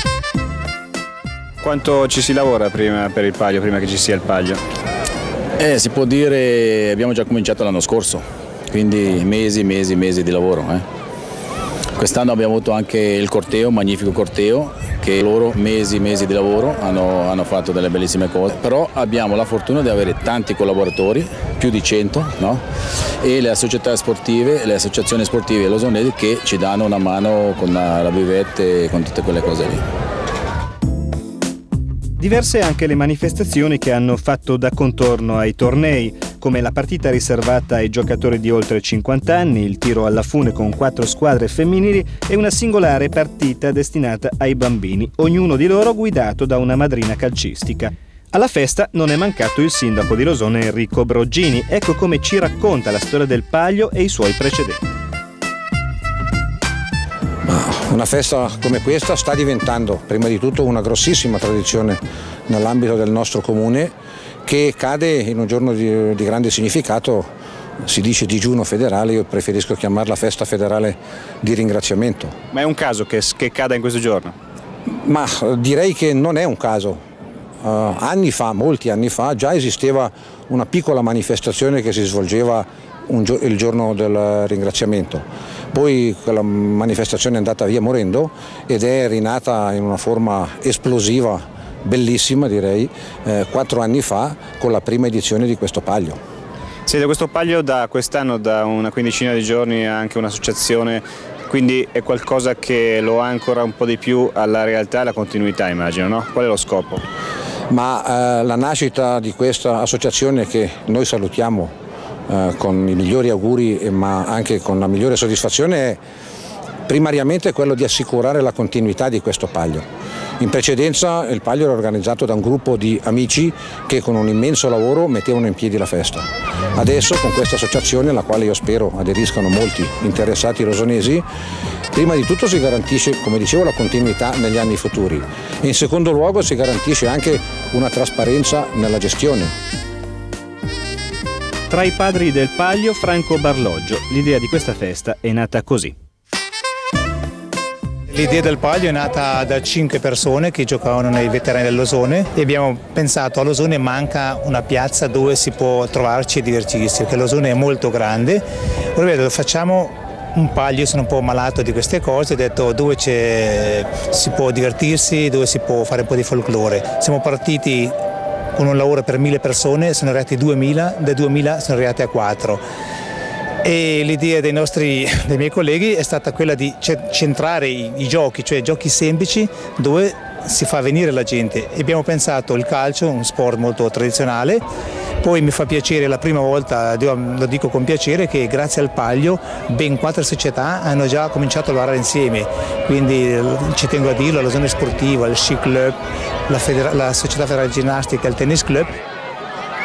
Quanto ci si lavora prima per il Paglio, prima che ci sia il Paglio? Eh, si può dire abbiamo già cominciato l'anno scorso, quindi mesi, mesi, mesi di lavoro. Eh. Quest'anno abbiamo avuto anche il corteo, un magnifico corteo, che loro mesi mesi di lavoro hanno, hanno, fatto delle bellissime cose, però abbiamo la fortuna di avere tanti collaboratori, più di 100, no? e le società sportive, le associazioni sportive losonesi che ci danno una mano con la, la bivette e con tutte quelle cose lì. Diverse anche le manifestazioni che hanno fatto da contorno ai tornei come la partita riservata ai giocatori di oltre 50 anni, il tiro alla fune con quattro squadre femminili e una singolare partita destinata ai bambini, ognuno di loro guidato da una madrina calcistica. Alla festa non è mancato il sindaco di Rosone Enrico Broggini, ecco come ci racconta la storia del Paglio e i suoi precedenti. Una festa come questa sta diventando prima di tutto una grossissima tradizione nell'ambito del nostro comune che cade in un giorno di, di grande significato, si dice digiuno federale, io preferisco chiamarla festa federale di ringraziamento. Ma è un caso che, che cada in questo giorno? Ma direi che non è un caso. Uh, anni fa, molti anni fa, già esisteva una piccola manifestazione che si svolgeva gio il giorno del ringraziamento. Poi quella manifestazione è andata via morendo ed è rinata in una forma esplosiva bellissima direi, eh, quattro anni fa con la prima edizione di questo paglio. Siete questo paglio da quest'anno, da una quindicina di giorni, anche un'associazione, quindi è qualcosa che lo ancora un po' di più alla realtà e alla continuità immagino, no? Qual è lo scopo? Ma eh, la nascita di questa associazione che noi salutiamo eh, con i migliori auguri ma anche con la migliore soddisfazione è primariamente quello di assicurare la continuità di questo paglio. In precedenza il Paglio era organizzato da un gruppo di amici che con un immenso lavoro mettevano in piedi la festa. Adesso con questa associazione, alla quale io spero aderiscano molti interessati rosonesi, prima di tutto si garantisce, come dicevo, la continuità negli anni futuri e in secondo luogo si garantisce anche una trasparenza nella gestione. Tra i padri del Paglio, Franco Barloggio. L'idea di questa festa è nata così. L'idea del Paglio è nata da cinque persone che giocavano nei veterani dell'Osone e abbiamo pensato all'Osone manca una piazza dove si può trovarci e divertirsi, perché l'Osone è molto grande. Allora facciamo un paglio, sono un po' malato di queste cose, ho detto dove si può divertirsi, dove si può fare un po' di folklore. Siamo partiti con un lavoro per mille persone, sono arrivati 2000, da 2000 sono arrivati a 4 e l'idea dei, nostri, dei miei colleghi è stata quella di centrare i, i giochi, cioè giochi semplici dove si fa venire la gente. E abbiamo pensato il calcio, un sport molto tradizionale, poi mi fa piacere la prima volta, lo dico con piacere, che grazie al Paglio ben quattro società hanno già cominciato a lavorare insieme, quindi ci tengo a dirlo, la zona sportiva, il Sci Club, la, la Società Federale Ginnastica, il Tennis Club